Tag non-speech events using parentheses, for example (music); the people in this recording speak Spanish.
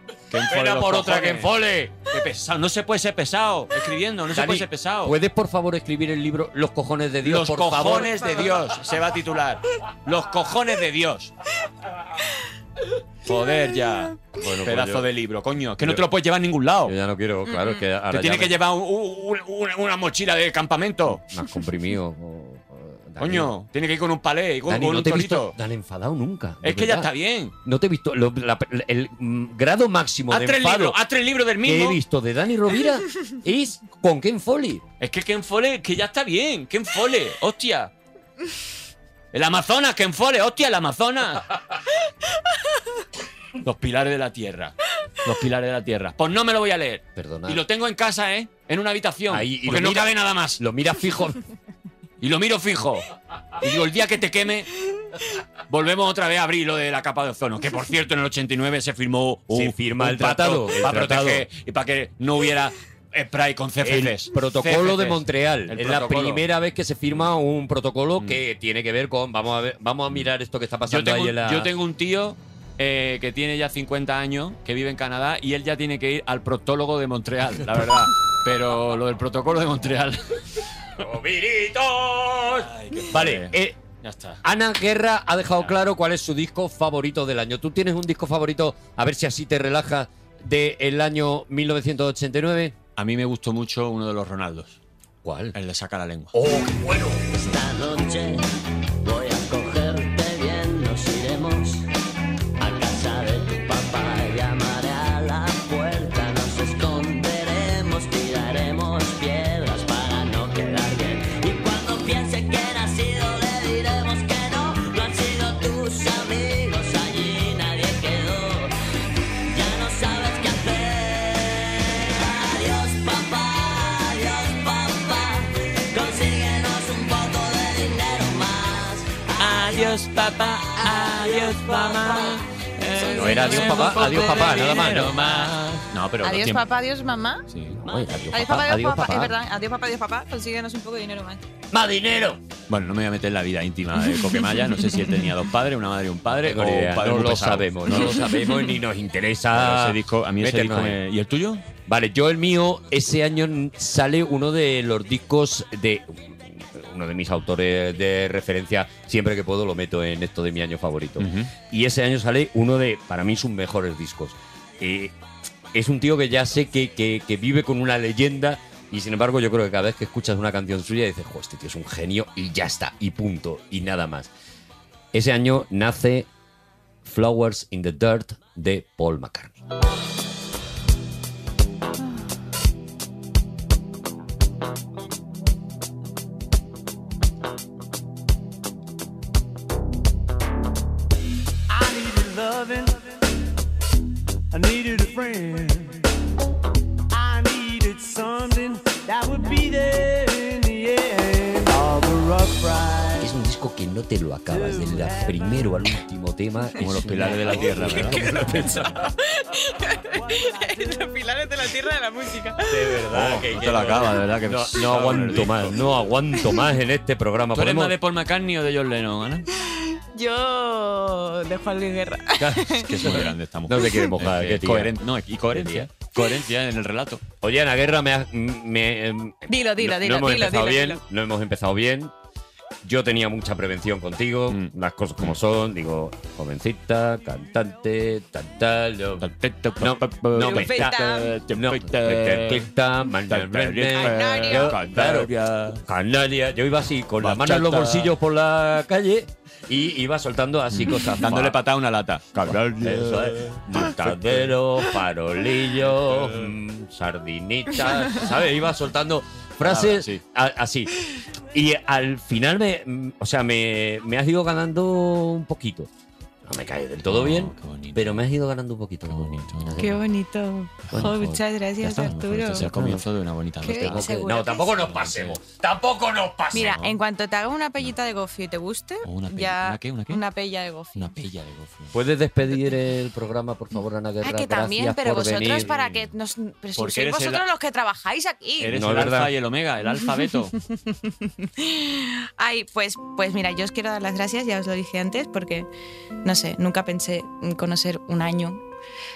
Que enfole Venga los por otra, que cojones. enfole. Qué pesado. No se puede ser pesado escribiendo, no se Dani, puede ser pesado. ¿Puedes por favor escribir el libro Los cojones de Dios? Los por cojones favor? de Dios se va a titular. Los cojones de Dios. Joder, ya. Bueno, pues Pedazo yo- de libro, coño. Que no yo- te lo puedes llevar a ningún lado. Yo ya no quiero, claro, es que ahora Te ya tiene me- que llevar un- un- un- una mochila de campamento. me (laughs) has comprimido. o- o- Dani. Coño, tiene que ir con un palé y con, Dani, con no un te he torito. visto tan enfadado nunca. de Es que ya verdad. está bien. No te he visto. lo- la- el mm, grado máximo Haz de tres enfado libros, haz tres libros del que he mismo. visto de Dani (laughs) Rovira es con Ken Foley. Es que Ken Fole, que ya está bien. Ken Fole, hostia. El Amazonas, Ken Fole, hostia, el Amazonas. Los pilares de la tierra. Los pilares de la tierra. Pues no me lo voy a leer. Perdona. Y lo tengo en casa, ¿eh? En una habitación. Ahí, y porque lo no mira- cabe nada más. Lo mira fijo. (laughs) Y lo miro fijo. Y digo, el día que te queme, volvemos otra vez a abrir lo de la capa de ozono. Que por cierto, en el 89 se firmó un, Se firma un el pacto tratado, el para tratado. proteger y para que no hubiera spray con CFCs. El protocolo de CFCs. Montreal. El es la protocolo. Mm. primera vez que se firma un protocolo que tiene que ver con. Vamos a ver, vamos a mirar esto que está Yo pasando tengo, ahí en la. yo tengo un tío eh, que tiene ya 50 años, que vive en Canadá, y él ya tiene que ir al proctólogo de Montreal, la (laughs) verdad. Pero lo del protocolo de Montreal. Vale, eh, Ya está. Ana Guerra ha dejado claro cuál es su disco favorito del año. ¿Tú tienes un disco favorito? A ver si así te relajas. Del año 1989. A mí me gustó mucho uno de los Ronaldos. ¿Cuál? Oh. El de Saca la Lengua. bueno! Esta noche voy a cogerte bien, nos iremos a casa de tu papá. Llamaré a la puerta, nos esconderemos, tiraremos piedras para no quedar bien. Y cuando piense que ha sido, le diremos que no, no han sido tus amigos, allí nadie quedó. Ya no sabes qué hacer. Adiós, papá, adiós, papá. Consíguenos un poco de dinero más. Adiós, papá. Adiós, mamá. No era adiós papá, adiós papá, nada más. No, No, pero adiós, papá, adiós, mamá. Oye, Adiós, papá, adiós, papá. Es verdad, adiós, papá, adiós, papá. Consíguenos un poco de dinero más. ¡Más dinero! Bueno, no me voy a meter en la vida íntima de Coquemaya. No sé si él tenía dos padres, una madre y un padre. Tengo o ni idea, un padre no muy lo pesado. sabemos, no lo sabemos Ah, ni nos interesa. Pero ese disco- a mí ese meternos disco me- en- ¿Y el tuyo? Vale, yo el mío, ese año sale uno de los discos de uno de mis autores de referencia, siempre que puedo lo meto en esto de mi año favorito. Mm. Y ese año sale uno de, para mí, sus mejores discos. Eh, es un tío que ya sé que, que- que vive con una leyenda y sin embargo yo creo que cada vez que escuchas una canción suya dices, jo, este tío es un genio y ya está, y punto, y nada más. Ese año nace Flowers in the Dirt de Paul McCartney. I needed loving. I needed a friend. I needed something that would be there in the end. All the rough rides. Es un disco que no te lo acabas, desde el primero al último tema. Como es los un- pilares de (laughs) la tierra, (laughs) ¿verdad? ¿Qué lo Los pilares de la tierra de la música. De verdad, Oh, no te lo acabas, de verdad que no, me- no aguanto más, no aguanto más en este programa. ¿Tú eres Podemos- más Pues de Paul McCartney o de John Lennon, Ana? Yo de Juan Luis Guerra. Es que (laughs) es muy grande esta mujer. No te quiere mojar, Es, qué es tía. coherente. No, y coherencia. Qué Coherencia en el relato. Oye, Ana Guerra, me, ha- me- em, Dilo, dilo, no, dilo, no hemos dilo, empezado dilo, bien, dilo. no hemos empezado bien. Yo tenía mucha prevención contigo, las cosas como son, digo, jovencita, cantante, tal, tal, yo- no, no me Trompeta. no, trompeta, man- Canaria. yo- claro, Canaria. Yo iba así, con las manos en los Bachata. bolsillos por la calle y iba soltando así (laughs) cosas. Dándole patada a una lata. Eso ¿eh? es. Mortadelo, farolillo, mm, sardinitas, ¿sabes? Iba soltando frases a- así. Y al final me, mm, o sea, me, me has ido ganando un poquito. No me cae del todo bien, pero me has ido ganando un poquito. Qué bonito. Qué bonito. Bueno, pues, Jo, jo, muchas gracias, Arturo. el comienzo de una bonita Qué noche. seguro No, que tampoco sí. nos pasemos. Tampoco nos pasemos. Mira, en cuanto te haga una pellita de gofio y te guste, una pella- ya ¿una qué, una qué? pella de gofio. Una pilla de ¿Puedes despedir el programa, por favor, Ana Guerra? Ah, que también, Gracias pero por vosotros venir. para que nos pero si Porque sois eres el- vosotros los que trabajáis aquí. Eres No, el es verdad. alfa y el omega, (laughs) el alfabeto. Ay, pues, pues mira, yo os quiero dar las gracias, ya os lo dije antes, porque no sé, nunca pensé en conocer un año